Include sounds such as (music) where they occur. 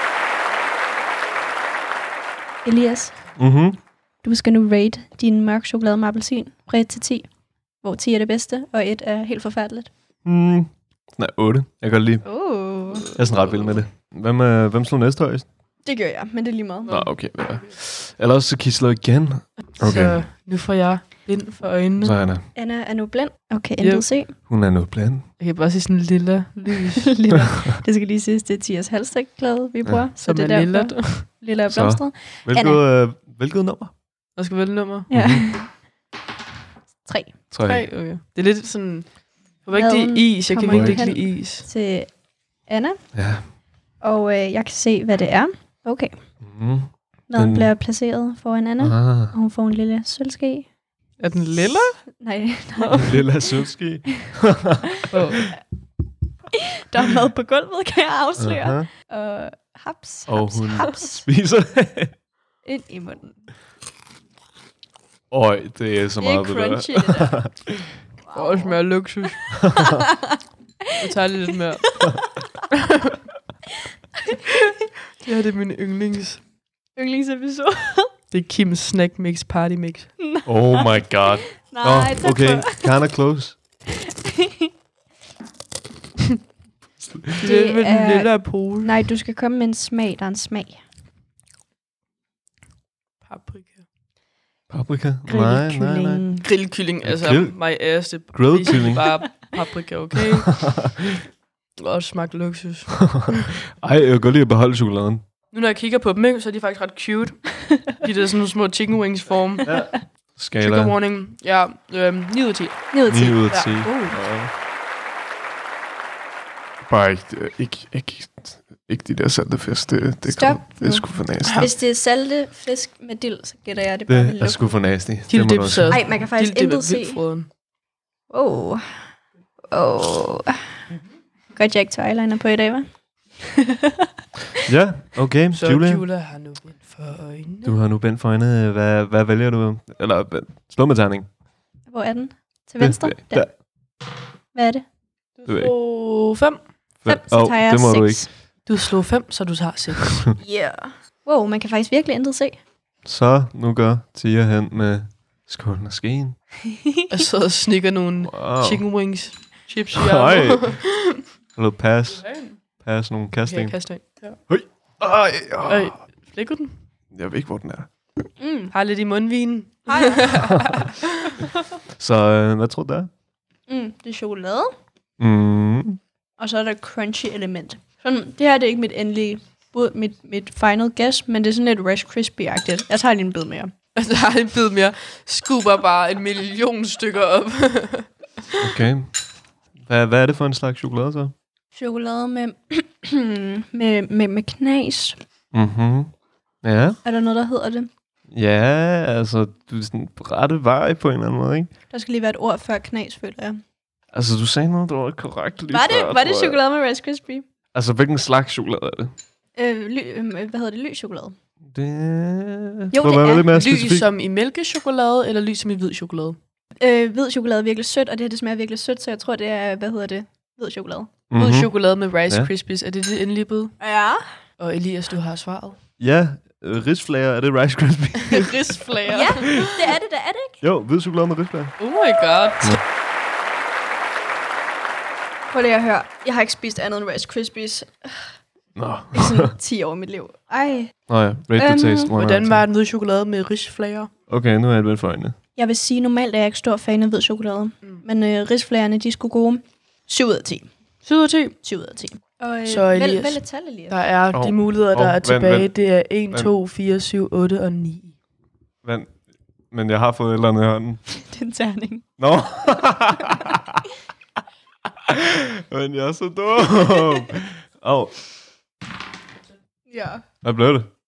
Elias, Mm-hmm. du skal nu rate din mørk chokolade med appelsin. Rate til 10, hvor 10 er det bedste, og 1 er helt forfærdeligt. Mm. Nej, 8. Jeg kan godt lide. Uh. Jeg er sådan ret vild med det. Hvem, øh, hvem slog næste højst? Det gør jeg, men det er lige meget. Nå, okay. Ja. Ellers så kisler igen. Så nu får jeg vind for øjnene. Så Anna, Anna er nu blind og kan Yep. intet (laughs) se. hun er nu blandt. Jeg kan bare se sådan en lilla (laughs) lys, Lilla. Det skal lige siges, det er Tias halsdækglæde, vi bruger. Ja, så som det er er derfor, lilla. lilla. lilla er Så. blomstret. Hvilket, øh, hvilket nummer? Og skal vælge nummer. Mhm. Ja. Tre Tre. Tre, okay. Det er lidt sådan... Jeg var ikke Maden det er is. Jeg kan kommer virkelig ikke ikke lide is. til Anna, Ja. og øh, jeg kan se, hvad det er. Okay. Mm. Maden Den- bliver placeret foran Anna, Ah. og hun får en lille sølvske. Er den lilla? Nej, (laughs) Lilla Sølski. Oh. der er mad på gulvet, kan jeg afsløre. Aha. Og haps, haps, Og hun- haps, Spiser (laughs) det. ind i munden. Øj, det er så Det er meget det der. crunchy, det (laughs) der. Åh, det smager af luksus. Jeg tager lige (laughs) lidt mere. det her det er min yndlings. Yndlingsepisode. Det er Kims snack mix, party mix. Oh my god. (laughs) Nej, (laughs) Nå, tak okay. for. (laughs) Kinda close. Det, det er med er- den lille pose. Nej, du skal komme med en smag, der er en smag. Paprika. Paprika? Nej, nej, nej. Grillkylling. Grillkylling, altså Grill- my ass, det er Grillkylling. basically bare paprika, (laughs) okay? Og smagt luksus. Ej, jeg kan godt lide at beholde chokoladen. Nu når jeg kigger på dem, ikke, så er de faktisk ret cute. De der sådan nogle små chicken wings form. Skala Trigger warning. Ja, øhm, 9 ud af 10. 9 ud af 10. 9 ud af Ja. 10. Uh. Ja. Bare ikke, øh, ikke, ikke, ikke de der salte fisk. Det, det, Stop kunne- det nu. er sgu for nasty. Hvis det er salte fisk med dild, så gætter jeg, at det bare vil Det er lukke. sgu for nasty. Dill må dip du også- sauce. Ej, man kan faktisk Dill dip er intet se. vildt frøden. Åh. Oh. Åh. Oh. Godt, jeg ikke tog eyeliner på i dag, hva'? (laughs) Ja, okay. Så Julia, Jula har nu vind for øjnene. du har nu bændt for øjnene. Hvad, hvad vælger du? Eller hvad- slå med terning. Hvor er den? Til venstre? Det- Der. der. Hvad er det? ved jeg Du slog 5. Fem, så Åh, tager jeg det må seks. du ikke. Du slog 5, så du tager 6. Yeah. Wow, man kan faktisk virkelig intet se. (laughs) Så nu gør Tia hen med skålen og skeen. (laughs) Jeg sidder og snikker nogle Wow. chicken wings chips i Ej. Eller pas. Pas nogle Okay, casting. kaster (laughs) ja. Ej, Øj, åh. flækker den? Jeg ved ikke, hvor den er. Mm. Har lidt i (laughs) mundvinen. Så øh, hvad tror du, det er? Mm, det er chokolade, Mm. og så er der crunchy element. Sådan, det her det er ikke mit endelige bud, mit, mit final guess, men det er sådan lidt Rice Krispie-agtigt. Jeg tager lige en bid mere. Altså, der er en bid mere. Skuber bare en million stykker op. Okay. Hvad, hvad er det for en slags chokolade så? Chokolade (clears throat) med, med, med, med knas. Mhm. Ja. Er der noget, der hedder det? Ja, altså, du er sådan på rette vej på en eller anden måde, ikke? Der skal lige være et ord før knas, føler jeg. Altså, du sagde noget, der var korrekt lige Var det, før, var det tror jeg. chokolade med Rice Krispie? Altså, hvilken slags chokolade er det? Øh, ly, øh, hvad hedder det? Lys chokolade. Det, Jo, tror, det man er lidt mere specifik. (laughs) Lys som i mælkechokolade, eller lys som i hvid chokolade? Øh, hvid chokolade er virkelig sødt, og det her det smager virkelig sødt, så jeg tror, det er, hvad hedder det? Hvid chokolade. Mm-hmm. Hvid Mhm. chokolade med Rice Ja. ja. Krispies. Er det det endelige bud? Ja. Og Elias, du har svaret. Ja, øh, risflager, er det Rice Krispies? (laughs) (laughs) Rigsflager. Ja, det er det, det er det ikke. jo, hvid chokolade med risflager. Oh my god. Prøv lige at høre. Jeg har ikke spist andet end Rice Krispies Nå, i sådan (laughs) 10 år i mit liv. Ej. Nå ja, rate the Øhm, taste. one out of Hvordan ten. var den hvide chokolade med rigsflager? Okay, nu er jeg vendt for øjnene. Jeg vil sige, normalt er jeg ikke stor fan af hvid chokolade. Mm. Men øh, risflagerne, de skulle gode. 7 ud af 10. 7 ud af 10. 7 ud af 10. Og, øh, Så Elias. Vælg, vælg et tal, Elias. Der er Hov, de muligheder, hov, der er vent, tilbage. vent. Det er 1, Vent. 2, 4, 7, 8 og 9. Men, men jeg har fået et eller andet i hånden. Det er en terning. Nå. (laughs) men jeg er så dum. Åh, oh, Ja. hvad blev det?